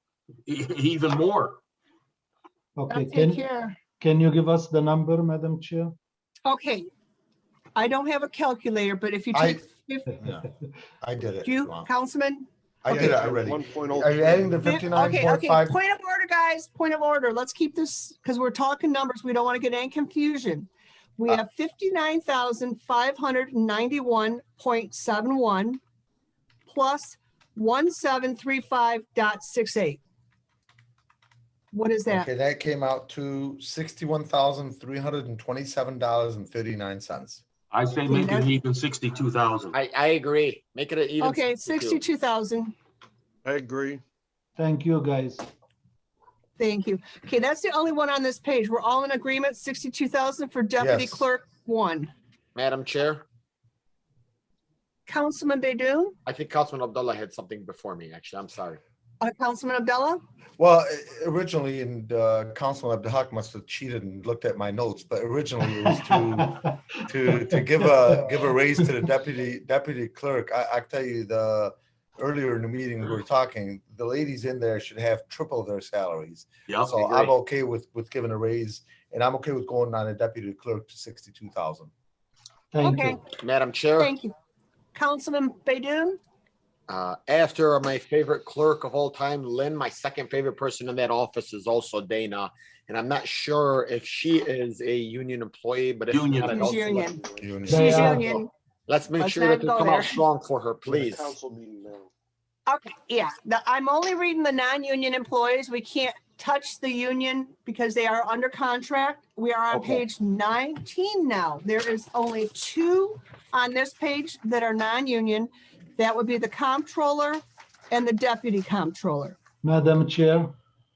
E- even more. Okay, Take can, care. can you give us the number, Madam Chair? Okay. I don't have a calculator, but if you I- take, fif- Yeah, I did it. do you, Wow. Councilman? I did it already. One point oh. Are you adding the Yeah, fifty-nine okay, point okay. five? Point of order, guys, point of order. Let's keep this, because we're talking numbers. We don't want to get any confusion. We Uh, have fifty-nine thousand five hundred ninety-one point seven one plus one seven three five dot six eight. What is that? Okay, that came out to sixty-one thousand, three hundred and twenty-seven dollars and thirty-nine cents. I say See, make it that's- even sixty-two thousand. I, I agree. Make it an even. Okay, sixty-two thousand. I agree. Thank you, guys. Thank you. Okay, that's the only one on this page. We're all in agreement, sixty-two thousand for deputy Yes. clerk one. Madam Chair, Councilman Baydun, I think Councilman Abdullah had something before me, actually. I'm sorry. uh, Councilman Abdullah? Well, i- originally, and uh, Councilman Abdahak must have cheated and looked at my notes, but originally it was to, to, to give a, give a raise to the deputy, deputy clerk. I, I tell you, the, earlier in the meeting, we were talking, the ladies in there should have triple their salaries. Yep, So I'm okay with, with giving a raise, and I'm okay with going on a deputy clerk to sixty-two thousand. Thank Okay, you. Madam Chair, thank you. Councilman Baydun? uh, after my favorite clerk of all time, Lynn, my second favorite person in that office is also Dana. And I'm not sure if she is a union employee, but if. she Union. is, I'd She's also like- union. They She's are- union. Let's make Let's sure not that we go come there. out strong for her, please. Council meeting now. Okay, yeah, the, I'm only reading the non-union employees. We can't touch the union because they are under contract. We are on Okay. page nineteen now. There is only two on this page that are non-union. That would be the comptroller and the deputy comptroller. Madam Chair,